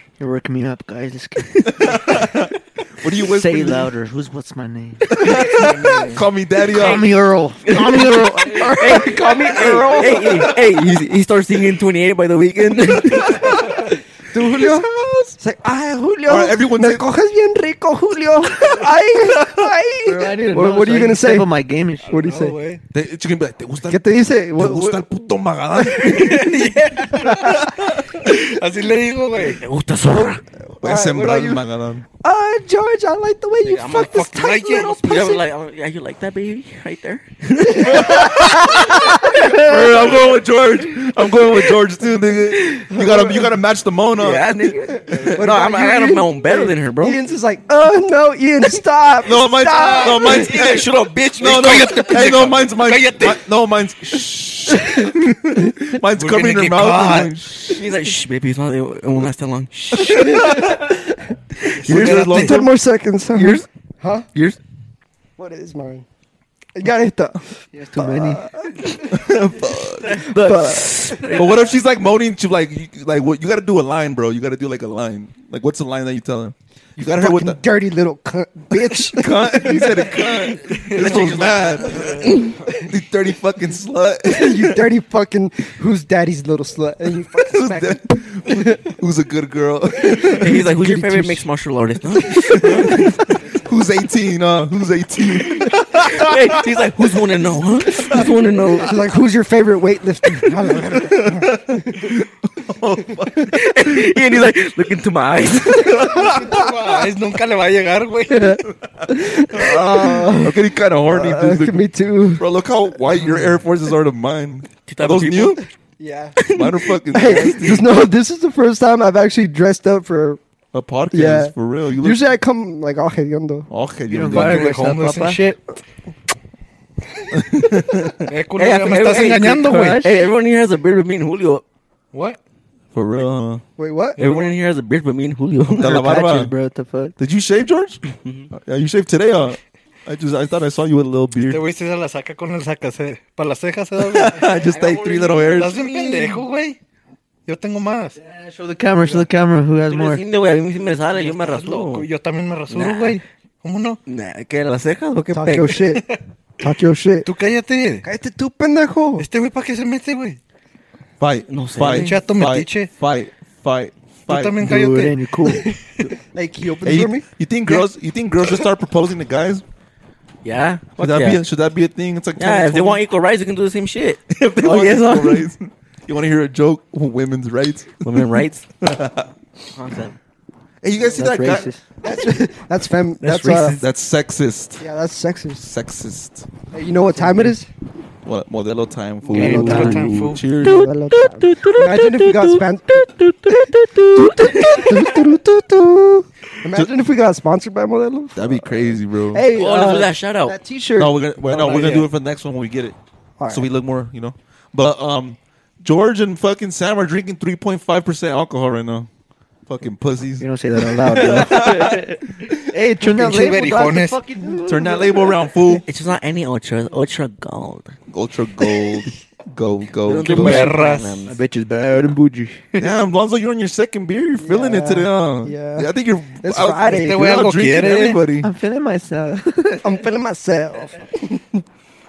You're working me up, guys. Let's get- What are you whispering? say in her- louder. Who's what's my name? Call me daddy. Call me Earl. Call me Earl. Call me Earl. hey, hey, hey, he, he starts singing 28 by the weekend. Do Julio? It's like, "Ay, Julio, All right, everyone me say- coges bien rico, Julio." Ay, ay. What, what are you gonna say? About my game and shit. What do you No say? way. They, she can be like, ¿te gusta, ¿Qué te dice? te What, gusta what, el puto Magadán? Así le digo, güey. Me gusta zorra. Voy a what sembrar are el you- Magadán. Ah, George, I like the way you I'm gonna fuck this fucking tight like you. little You ever pussy. like, oh, yeah, you like that baby right there? I'm going with George. I'm going with George too, nigga. You gotta, you gotta match the Mona. Yeah, nigga. Oh. What no, about I'm, I you, got Ian? him on better than her, bro. Ian's just like, "Oh no, Ian, stop." No, mine's, stop. no, mine's, hey, shut up, bitch. No, no, hey, no, mine's, mine's, mi- no, mine's, shh. mine's We're covering gonna her get mouth. caught. and going, shh. She's like, shh, baby, it's not, it won't last that long. Shh. Here's her long Ten more seconds. Sammy. Yours? Huh? Yours? What is mine? You got it though. There's too many. But what if she's like moaning? She like you, like what? You got to do a line, bro. You got to do like a line. Like what's the line that you tell her? You got her with the Fucking dirty little cunt, bitch. cunt. He said a cunt. This was mad. you dirty fucking slut. you dirty fucking who's daddy's little slut. And you fucking smack him. Who's a good girl? And he's like, who's your Goody favorite two mixed martial artist? No? Who's eighteen? Huh? Who's eighteen? Hey, he's like, who's want to know, huh? Who's want to know? She's like, who's your favorite weightlifter? and he's like, look into my eyes. Es nunca le va a llegar, güey. I'm getting kind of horny, Uh, dude. Look- me too. bro, look how white your Air Forces are to mine. Two Are type of those new? people. Yeah. Mine are fucking Hey, just know this is the first time I've actually dressed up for. a podcast Yeah. for real. You look Usually I come like all hediondo. okay. You You don't look gotta Like dress up, homeless and Papa. shit. Eh, culo, Hey, ya me estás hey, engañando, hey, güey. Hey, everyone here has a beard with me and Julio. What? for real. huh? Wait, what? Everyone in here has a beard with me and Julio. Te la barba. Patches, bro. What the fuck? Did you shave, George? Mm-hmm. Uh, yeah, you shaved today, huh? I just I thought I saw you with a little Este beard. güey sí se la saca con el sacacé. Para las cejas, ¿eh, güey? just like three little Estás hairs. bien pendejo, güey. Yo tengo más. Yeah, Show the camera. Show the camera. Who has more? Diciendo, güey, a mí sí me sale, yo me Loco, rasuro. Yo también me rasuro, Nah. güey. ¿Cómo no? Nah, ¿Qué, las cejas o qué Talk pedo? your shit. Talk your shit. Tú cállate. Cállate tú, pendejo. Este güey, ¿para qué se mete, güey? Fight, No sé. fight, Chato fight, metiche. fight, fight, Tú fight. también Dude, cállate. and you're cool. Like, he opened Hey, you, for me? you think girls? You think girls should start proposing to guys? Yeah. Should fuck that be? yeah. A, should that be a thing? It's like Yeah, if 2020. they want equal rights, they can do the same shit. If they Oh, want yes, equal huh? rights. You want to hear a joke? Women's rights. Women rights. Concept. Hey, you guys see That's that guy? racist. That's fem. That's, That's uh, racist. That's sexist. yeah, that's sexist. Sexist. Hey, you know what time it is? Well, Modelo time. Fool. Modelo Otro time, fool. Cheers. Modelo time. Imagine if we got span- Imagine if we got sponsored by Modelo. That'd be crazy, bro. Hey, Oh, uh, look at that shout out. that T-shirt. No, we're gonna well, no, no, we're gonna yeah. do it for the next one when we get it, All so right. we look more, you know. But um, George and fucking Sam are drinking three point five percent alcohol right now. Fucking pussies. You don't say that out loud, bro. hey, turn that Pinche label down to verijones. fucking Turn that label around, fool. It's just not any ultra, it's ultra gold. Ultra gold, go go. Don't do go. much perras. vitamins. I bet you it's bad and bougie. Damn, Lonzo, you're on your second beer. You're feeling it Yeah. today, huh? Yeah. I think you're. It's out- Friday. Este you're güey out algo drinking quiere. everybody. I'm feeling myself. I'm feeling myself.